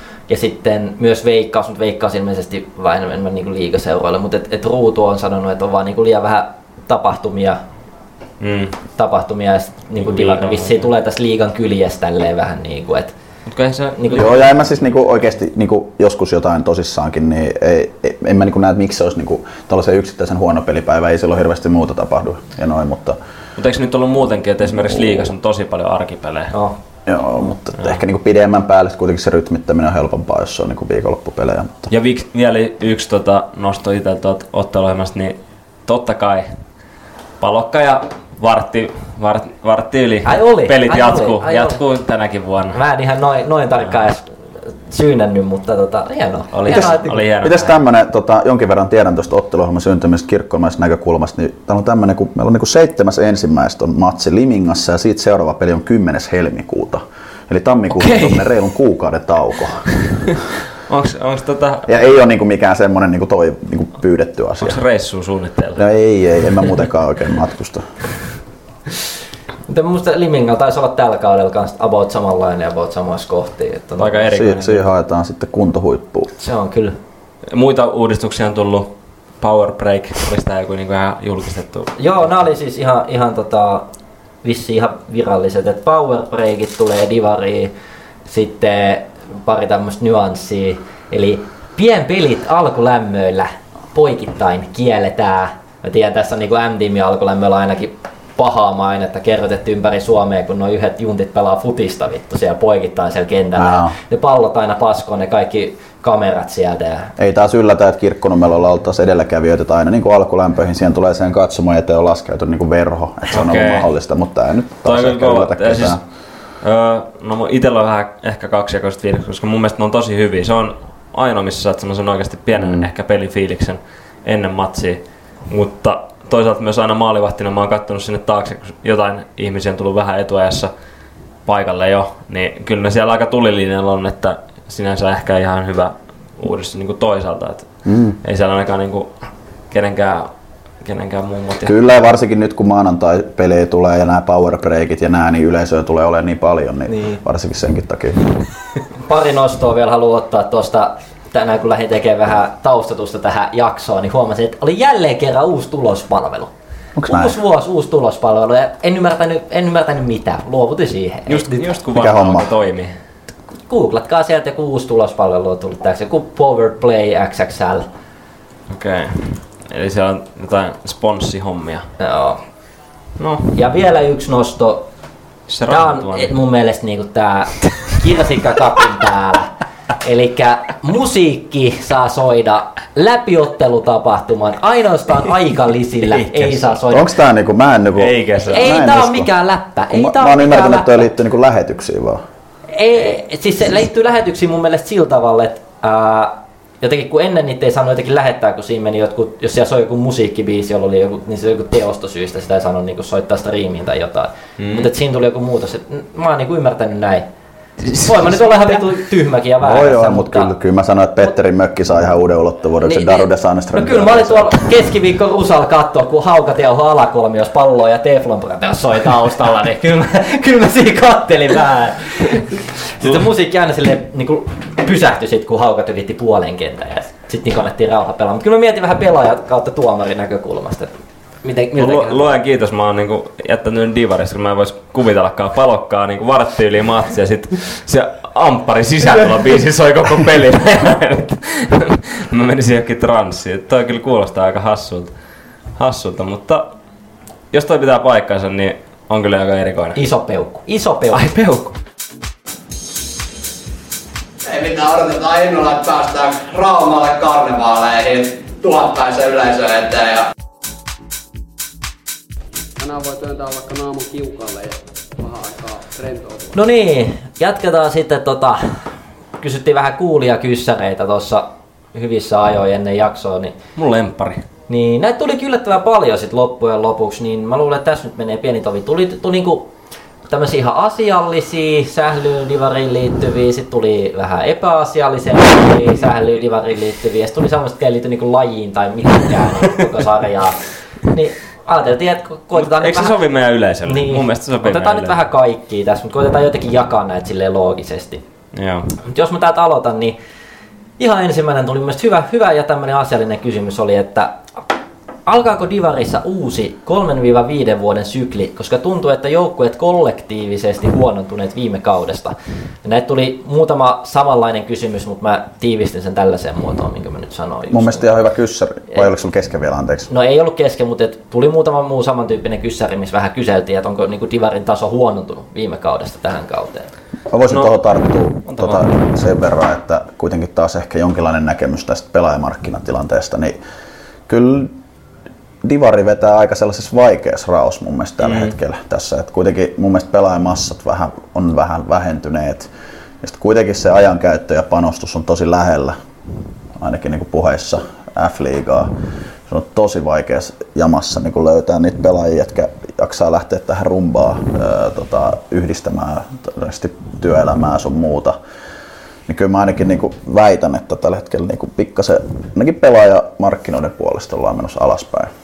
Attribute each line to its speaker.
Speaker 1: ja sitten myös veikkaus, mutta veikkaus ilmeisesti vähän enemmän niinku liigaseuroille, mutta et, et ruutu on sanonut, että on vaan niinku liian vähän tapahtumia
Speaker 2: Mm.
Speaker 1: tapahtumia ja niinku
Speaker 2: Liigan-
Speaker 1: Divan vissiin tulee tässä liigan kyljessä tälleen vähän niinku, että
Speaker 2: Mutta eihän se...
Speaker 1: niinku,
Speaker 3: Joo, ja en mä siis niinku oikeasti niinku joskus jotain tosissaankin, niin ei, ei, en mä niinku näe, että miksi se olisi niinku tällaisen yksittäisen huono pelipäivä, ei silloin hirveästi muuta tapahdu ja noin, mutta
Speaker 2: Mutta eikö nyt ollut muutenkin, että esimerkiksi liigas on tosi paljon arkipelejä?
Speaker 1: no,
Speaker 3: Joo, mutta no. ehkä niinku pidemmän päälle kuitenkin se rytmittäminen on helpompaa, jos se on niinku viikonloppupelejä. Mutta...
Speaker 2: Ja vik, vielä yksi tota, nosto itse tuolta otteluohjelmasta, niin totta kai palokka ja vartti, vart, vartti yli
Speaker 1: Ai oli,
Speaker 2: pelit
Speaker 1: ai
Speaker 2: jatkuu,
Speaker 1: oli, ai
Speaker 2: jatkuu oli. tänäkin vuonna.
Speaker 1: Mä en ihan noin, noin tarkkaan edes syynännyt, mutta tota, hienoa.
Speaker 2: Oli,
Speaker 1: hienoa,
Speaker 2: hienoa,
Speaker 1: että-
Speaker 2: oli hienoa.
Speaker 3: Mites tämmönen, tota, jonkin verran tiedän tuosta otteluohjelman syntymisestä kirkkomaisesta näkökulmasta, niin täällä on tämmönen, kun meillä on niinku seitsemäs ensimmäistä on matsi Limingassa ja siitä seuraava peli on 10. helmikuuta. Eli tammikuussa
Speaker 2: Okei.
Speaker 3: on reilun kuukauden tauko.
Speaker 2: Onks, onks, tota,
Speaker 3: Ja ei ole niinku mikään semmonen niinku toi niinku pyydetty asia.
Speaker 2: onks reissua suunnitteilla?
Speaker 3: No ei, ei, en mä muutenkaan oikein matkusta.
Speaker 1: Mutta musta Limingal taisi olla tällä kaudella kans about samanlainen about samassa kohtiin. Että
Speaker 2: Aika
Speaker 3: Si-
Speaker 2: erikoinen.
Speaker 3: siihen haetaan sitten kuntohuippuun.
Speaker 1: Se on kyllä.
Speaker 2: Muita uudistuksia on tullut. Power Break, oli sitä joku niinku ihan julkistettu.
Speaker 1: Joo, nämä oli siis ihan, ihan tota, vissi ihan viralliset, että power breakit tulee divariin, sitten pari tämmöistä nyanssia, eli pienpelit alkulämmöillä poikittain kielletään. Mä tiedän, tässä on niinku M-tiimin alkulämmöllä ainakin pahaa mainetta kerrotettu ympäri Suomea, kun nuo yhdet juntit pelaa futista vittu siellä poikittain siellä kentällä.
Speaker 3: Joo.
Speaker 1: Ne pallot aina paskoon, ne kaikki kamerat sieltä. Ja
Speaker 3: Ei taas yllätä, että kirkkonumelolla oltaisiin edelläkävijöitä, että aina niin kuin alkulämpöihin siihen tulee sen katsomaan eteen on laskeutunut niin kuin verho, että se on
Speaker 2: Okei.
Speaker 3: ollut mahdollista, mutta ei nyt taas ehkä yllätä.
Speaker 2: Ja
Speaker 3: ketään.
Speaker 2: siis, öö, no itellä on vähän ehkä kaksijakoiset fiilikset, koska mun mielestä ne on tosi hyviä. Se on ainoa, missä saat semmoisen oikeasti pienen mm. ehkä pelifiiliksen ennen matsia. Mutta toisaalta myös aina maalivahtina mä oon kattonut sinne taakse, kun jotain ihmisiä on tullut vähän etuajassa paikalle jo, niin kyllä ne siellä aika tulilinjalla on, että sinänsä ehkä ihan hyvä uudistus niin kuin toisaalta. Että mm. Ei siellä ainakaan niin kuin kenenkään, kenenkään muun motia.
Speaker 3: Kyllä ja varsinkin nyt kun maanantai-pelejä tulee ja nämä power breakit ja nämä, niin yleisöä tulee olemaan niin paljon, niin,
Speaker 1: Niin.
Speaker 3: niin. varsinkin senkin takia.
Speaker 1: Pari nostoa vielä haluan ottaa tuosta tänään kun lähdin tekemään vähän taustatusta tähän jaksoon, niin huomasin, että oli jälleen kerran uusi tulospalvelu.
Speaker 3: Onks näin?
Speaker 1: uusi vuosi, uusi tulospalvelu ja en ymmärtänyt, en ymmärtänyt mitään. Luovutin siihen.
Speaker 2: Just, just kun
Speaker 3: Mikä homma?
Speaker 2: toimii.
Speaker 1: Googlatkaa sieltä joku uusi tulospalvelu on tullut täksi, joku Power Play XXL.
Speaker 2: Okei. Okay. Eli siellä on jotain sponssihommia.
Speaker 1: Joo.
Speaker 2: No,
Speaker 1: Ja vielä yksi nosto.
Speaker 2: se
Speaker 1: Tää on et mun mielestä niinku tää kirsikka kapin päällä. Eli musiikki saa soida läpiottelutapahtuman ainoastaan aikalisillä
Speaker 2: Eikä
Speaker 1: ei saa soida.
Speaker 3: Onko tää niinku, mä en niinku...
Speaker 2: Eikä se.
Speaker 1: Ei
Speaker 3: mä en
Speaker 1: tää on
Speaker 3: usko.
Speaker 1: mikään läppä. Ei
Speaker 3: mä,
Speaker 1: tää
Speaker 3: mä
Speaker 1: on
Speaker 3: oon ymmärtänyt, että toi liittyy niinku lähetyksiin vaan.
Speaker 1: Ei, siis se liittyy lähetyksiin mun mielestä sillä tavalla, että ää, jotenkin kun ennen niitä ei saanut jotenkin lähettää, kun siinä meni jotkut, jos siellä soi joku musiikkibiisi, jolla oli joku, niin se oli joku teostosyistä, sitä ei saanut niinku soittaa striimiin tai jotain. Mm. Mutta siinä tuli joku muutos, että mä oon niinku ymmärtänyt näin. Voin mä nyt olla ihan vitu tyhmäkin ja väärässä,
Speaker 3: Voi joo, mutta kyllä, kyllä mä sanoin, että Petterin mökki saa ihan uuden ulottuvuuden, niin, se Daru de Sandström.
Speaker 1: No kyllä mä olin tuolla keskiviikko Rusalla katsoa, kun Haukat jauho alakolmios palloa ja Teflon soi taustalla, niin kyllä mä, kyllä mä siinä kattelin vähän. Sitten musiikki aina silleen niin kuin pysähtyi sit, kun Haukat ylitti puolen kentän ja sitten niin annettiin rauha pelaamaan. Mutta kyllä mä mietin vähän pelaajat kautta tuomarin näkökulmasta, että miten,
Speaker 2: Lu-
Speaker 1: miltä
Speaker 2: Luen kiitos, mä oon niinku jättänyt divarista, kun mä en vois kuvitellakaan palokkaa niinku vartti yli matsi ja sit se amppari sisätulobiisi soi koko pelin. mä menisin johonkin transsiin. Toi kyllä kuulostaa aika hassulta. hassulta, mutta jos toi pitää paikkansa, niin on kyllä aika erikoinen.
Speaker 1: Iso peukku. Iso peukku.
Speaker 2: Ai peukku.
Speaker 4: Ei mitään, odotetaan innolla, että päästään Raumalle karnevaaleihin tuhatpäisen yleisö eteen. Ja
Speaker 5: Tänään voi työntää vaikka naamun kiukalle ja vähän aikaa rentoutua.
Speaker 1: No niin, jatketaan sitten tota, kysyttiin vähän kuulia kyssäreitä tuossa hyvissä ajoin ennen jaksoa, niin
Speaker 2: Mun lempari.
Speaker 1: Niin, näitä tuli yllättävän paljon sit loppujen lopuksi, niin mä luulen, että tässä nyt menee pieni tovi. Tuli, tuli niinku tämmöisiä ihan asiallisia sählyyn divariin liittyviä, sitten tuli vähän epäasiallisempia sählyyn divariin liittyviä, sitten tuli semmoista, jotka ei liity niinku lajiin tai mitenkään niin koko sarjaa. Niin ajateltiin, että ko- koitetaan
Speaker 2: Eikö se
Speaker 1: vähän...
Speaker 2: sovi meidän yleisölle?
Speaker 1: Niin,
Speaker 2: Mun mielestä se sopii
Speaker 1: otetaan nyt vähän kaikkia tässä, mutta koitetaan jotenkin jakaa näitä silleen loogisesti.
Speaker 2: Joo.
Speaker 1: Mutta jos mä täältä aloitan, niin ihan ensimmäinen tuli mielestäni hyvä, hyvä ja tämmöinen asiallinen kysymys oli, että alkaako Divarissa uusi 3-5 vuoden sykli, koska tuntuu, että joukkueet kollektiivisesti huonontuneet viime kaudesta. Ja näitä tuli muutama samanlainen kysymys, mutta mä tiivistin sen tällaiseen muotoon, minkä mä nyt sanoin.
Speaker 3: Mun mielestä ihan hyvä kyssäri. Vai oliko sulla kesken vielä, anteeksi?
Speaker 1: No ei ollut kesken, mutta et tuli muutama muu samantyyppinen kyssäri, missä vähän kyseltiin, että onko niinku Divarin taso huonontunut viime kaudesta tähän kauteen.
Speaker 3: Mä voisin
Speaker 2: No,
Speaker 3: tuohon tarttua
Speaker 2: anta
Speaker 3: tota, sen verran, että kuitenkin taas ehkä jonkinlainen näkemys tästä pelaajamarkkinatilanteesta, niin kyllä Divari vetää aika sellaisessa vaikeassa raos mun mielestä tällä mm. hetkellä tässä. Että kuitenkin mun mielestä pelaajamassat vähän, on vähän vähentyneet. Ja sitten kuitenkin se ajankäyttö ja panostus on tosi lähellä, ainakin niin kuin puheissa F-liigaa. Se on tosi vaikea jamassa niin kuin löytää niitä pelaajia, jotka jaksaa lähteä tähän rumbaa ää, tota, yhdistämään työelämää sun muuta. Niin kyllä mä ainakin niin kuin väitän, että tällä hetkellä niin kuin pikkasen, ainakin pelaajamarkkinoiden puolesta ollaan menossa alaspäin.